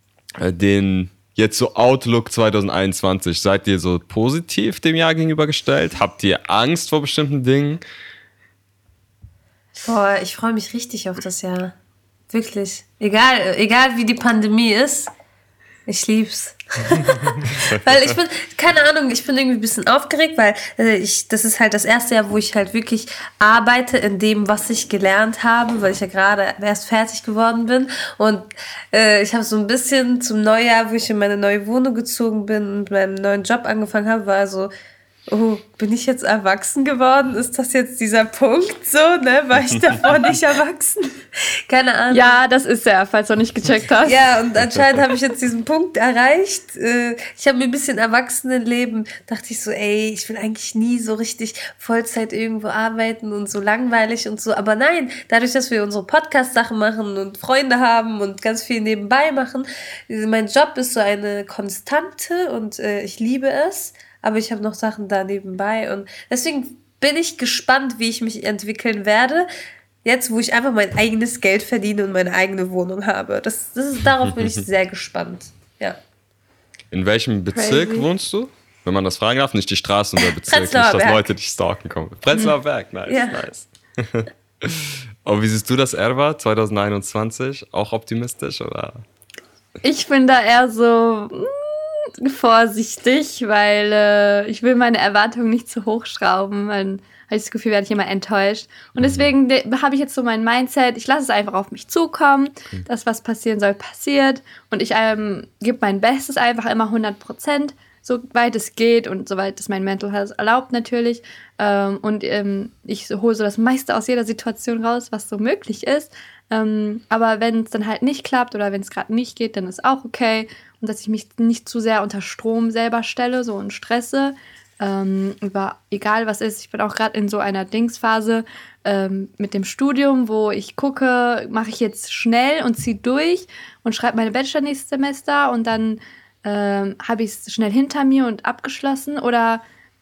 äh, den jetzt so Outlook 2021? Seid ihr so positiv dem Jahr gegenübergestellt? Habt ihr Angst vor bestimmten Dingen? Boah, ich freue mich richtig auf das Jahr. Wirklich. Egal, egal wie die Pandemie ist, ich lieb's. weil ich bin, keine Ahnung, ich bin irgendwie ein bisschen aufgeregt, weil äh, ich, das ist halt das erste Jahr, wo ich halt wirklich arbeite in dem, was ich gelernt habe, weil ich ja gerade erst fertig geworden bin. Und äh, ich habe so ein bisschen zum Neujahr, wo ich in meine neue Wohnung gezogen bin und meinen neuen Job angefangen habe, war so, oh, bin ich jetzt erwachsen geworden? Ist das jetzt dieser Punkt so, ne? War ich davor nicht erwachsen? Keine Ahnung. ja, das ist er, falls du noch nicht gecheckt hast. Ja, und anscheinend habe ich jetzt diesen Punkt erreicht. Äh, Ich habe mir ein bisschen Erwachsenenleben, dachte ich so, ey, ich will eigentlich nie so richtig Vollzeit irgendwo arbeiten und so langweilig und so. Aber nein, dadurch, dass wir unsere Podcast-Sachen machen und Freunde haben und ganz viel nebenbei machen, mein Job ist so eine Konstante und äh, ich liebe es. Aber ich habe noch Sachen da nebenbei und deswegen bin ich gespannt, wie ich mich entwickeln werde. Jetzt, wo ich einfach mein eigenes Geld verdiene und meine eigene Wohnung habe. Das, das ist, darauf bin ich sehr gespannt. Ja. In welchem Bezirk Crazy. wohnst du? Wenn man das fragen darf, nicht die Straßen oder Bezirk, nicht, dass. Leute dich stalken kommen. Prenzlauer Berg, nice, Ja. nice. Und wie siehst du das, Erwa, 2021? Auch optimistisch oder? Ich bin da eher so vorsichtig, weil äh, ich will meine Erwartungen nicht zu hoch schrauben. Dann habe ich das Gefühl, werde ich immer enttäuscht. Und deswegen de- habe ich jetzt so mein Mindset, ich lasse es einfach auf mich zukommen. Das, was passieren soll, passiert. Und ich ähm, gebe mein Bestes einfach immer 100 Prozent, soweit es geht und soweit es mein Mental Health erlaubt natürlich. Ähm, und ähm, ich hole so das meiste aus jeder Situation raus, was so möglich ist. Ähm, aber wenn es dann halt nicht klappt oder wenn es gerade nicht geht, dann ist auch okay. Und dass ich mich nicht zu sehr unter Strom selber stelle, so und stresse. Ähm, über egal was ist. Ich bin auch gerade in so einer Dingsphase ähm, mit dem Studium, wo ich gucke, mache ich jetzt schnell und ziehe durch und schreibe meine Bachelor nächstes Semester und dann ähm, habe ich es schnell hinter mir und abgeschlossen oder